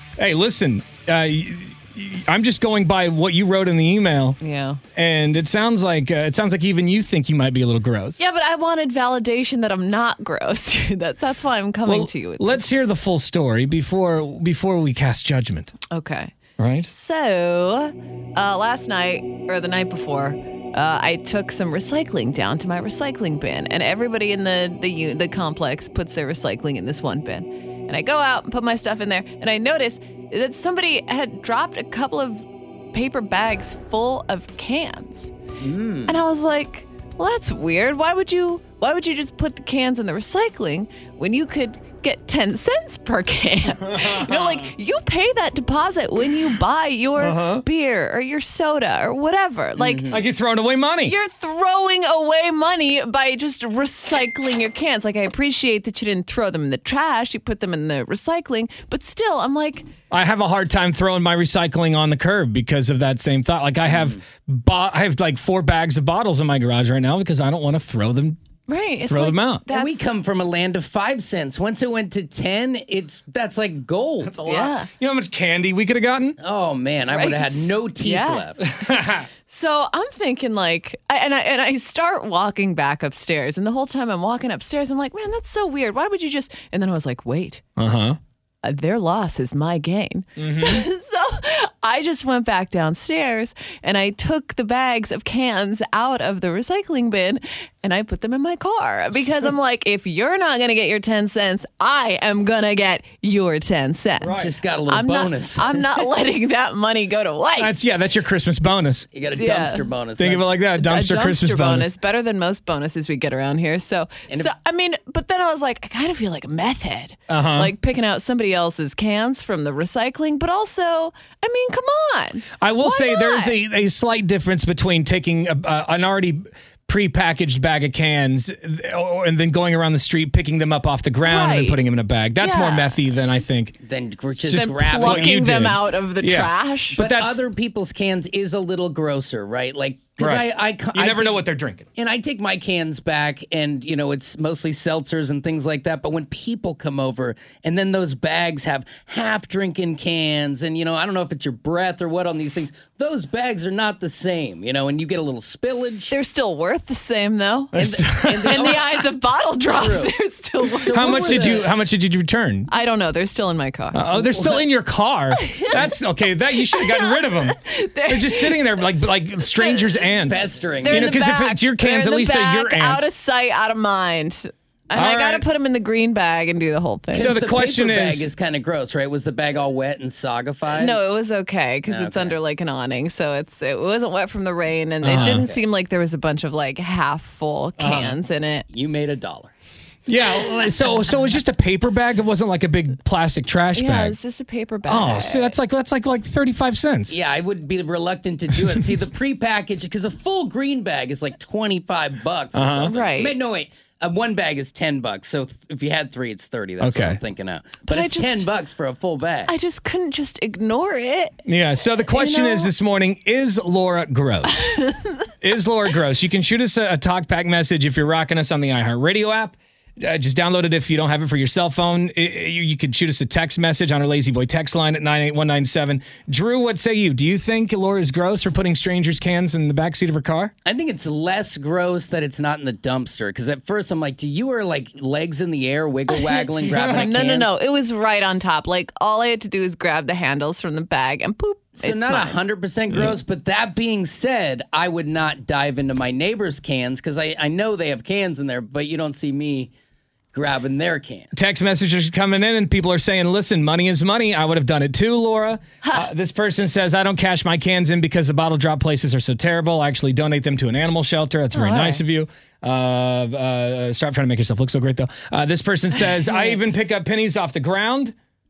Hey, listen, uh, y- y- I'm just going by what you wrote in the email, Yeah. and it sounds like uh, it sounds like even you think you might be a little gross. Yeah, but I wanted validation that I'm not gross. that's that's why I'm coming Well, to you. With let's hear the full story before before we cast judgment. okay. Right? So, uh, last night or the night before, uh, I took some recycling down to my recycling bin, and everybody in the the u- the complex puts their recycling in this one bin. And I go out and put my stuff in there, and I notice that somebody had dropped a couple of paper bags full of cans. And I was like, well, that's weird. Why would you why would you just put the cans in the recycling when you could get 10 cents per can? you know, like you pay that deposit when you buy your Uh-huh. Mm-hmm. beer or your soda or whatever. Like Like you're throwing away money. you're throwing away money by just recycling your cans. Like I appreciate that you didn't throw them in the trash, you put them in the recycling, but still I'm like I have a hard time throwing my recycling on the curb because of that same thought. Like I have, bo- I have like four bags of bottles in my garage right now because I don't want to throw them. Right. Throw them out. And we come from a land of five cents. Once it went to ten, it's that's like gold. That's a lot. Yeah. You know how much candy we could have gotten? Oh man, I would have had no teeth Yeah. left. So I'm thinking like, I, and I and I start walking back upstairs, and the whole time I'm walking upstairs, I'm like, man, that's so weird. Why would you just? And then I was like, wait, Uh Uh-huh. huh. uh, their loss is my gain. Mm-hmm. So, so I just went back downstairs and I took the bags of cans out of the recycling bin and I put them in my car because I'm like, if you're not gonna get your ten cents, I am gonna get your ten cents. Right. Just got a little I'm not- bonus. I'm not letting that money go to waste. That's yeah. That's your Christmas bonus. You got a Yeah. dumpster bonus. Think of it like that. Dumpster, a dumpster Christmas bonus. better than most bonuses we get around here. So, so I mean, but then I was like, I kind of feel like a meth head, Uh-huh. like picking out somebody else's cans from the recycling. But also, I mean, come on, I will Why say there is not? a, a slight difference between taking a, a, an already prepackaged bag of cans uh, or- and then going around the street picking them up off the ground and Right. then putting them in a bag. That's more Yeah. methy than I think. Then we're just, Just grabbing what you plucking them did. out of the Yeah. trash. But But, that's- other people's cans is a little grosser, right? Like, because Right. I, I, ca- You I never know take- what they're drinking. And I take my cans back, and you know, it's mostly seltzers and things like that. But when people come over, and then those bags have half drinking cans, and you know, I don't know if it's your breath or what on these things. Those bags are not the same, you know, and you get a little spillage. they're still worth the same though. In the, And they- in the eyes of bottle drop, they're still worth. How the much same. did you? How much did you return? I don't know. They're still in my car. Uh, oh, they're still in your car. That's okay. That you should have gotten rid of them. They're just sitting there like like strangers' ants. Festering. They're You know, in the because if back. it's your cans, They're at in least the they're back, your Out of ants. sight, out of mind. And I All got to right. put them in the green bag and do the whole thing. So the question paper is- bag is kind of gross, right? Was the bag all wet and soggified? No, it was okay because it's Okay. under like an awning, so it's it wasn't wet from the rain, and Ah, Uh-huh. it didn't seem like there was a bunch of like half full Uh-huh. cans in it. you made a dollar. Yeah. So so it was just a paper bag. It wasn't like a big plastic trash Yeah, bag. it's just a paper bag. Oh, so that's like that's like like thirty five cents. Yeah, I would be reluctant to do it. See, the prepackaged because a full green bag is like twenty five bucks or something. Uh-huh. Right. Ma- No wait, uh, one bag is ten bucks. So th- if you had three, it's thirty. That's Okay. what I'm thinking of. But, I it's just- ten bucks for a full bag. I just couldn't just ignore it. Yeah. So the question know- is this morning is Laura gross? is Laura gross? You can shoot us a, a talk pack message if you're rocking us on the iHeartRadio app. Uh, just download it if you don't have it for your cell phone. I- I- you, you could shoot us a text message on our Lazy Boy text line at 98197. Drew, what say you? Do you think Laura's gross for putting strangers' cans in the backseat of her car? I think it's less gross that it's not in the dumpster. Because at first I'm like, do you are like legs in the air, wiggle waggling, grabbing a No, no, can? no. It was right on top. Like all I had to do is grab the handles from the bag and poop. So it's Mm-hmm. not mine. hundred percent gross, but that being said, I would not dive into my neighbor's cans because I, I know they have cans in there, but you don't see me grabbing their can. Text messages are coming in, and people are saying, "Listen, money is money. I would have done it too, Laura." Uh, this person says, "I don't cash my cans in because the bottle drop places are so terrible. I actually donate them to an animal shelter. That's very Oh, nice hey. of you." Uh, uh, stop trying to make yourself look so great, though. Uh, this person says, "I even pick up pennies off the ground."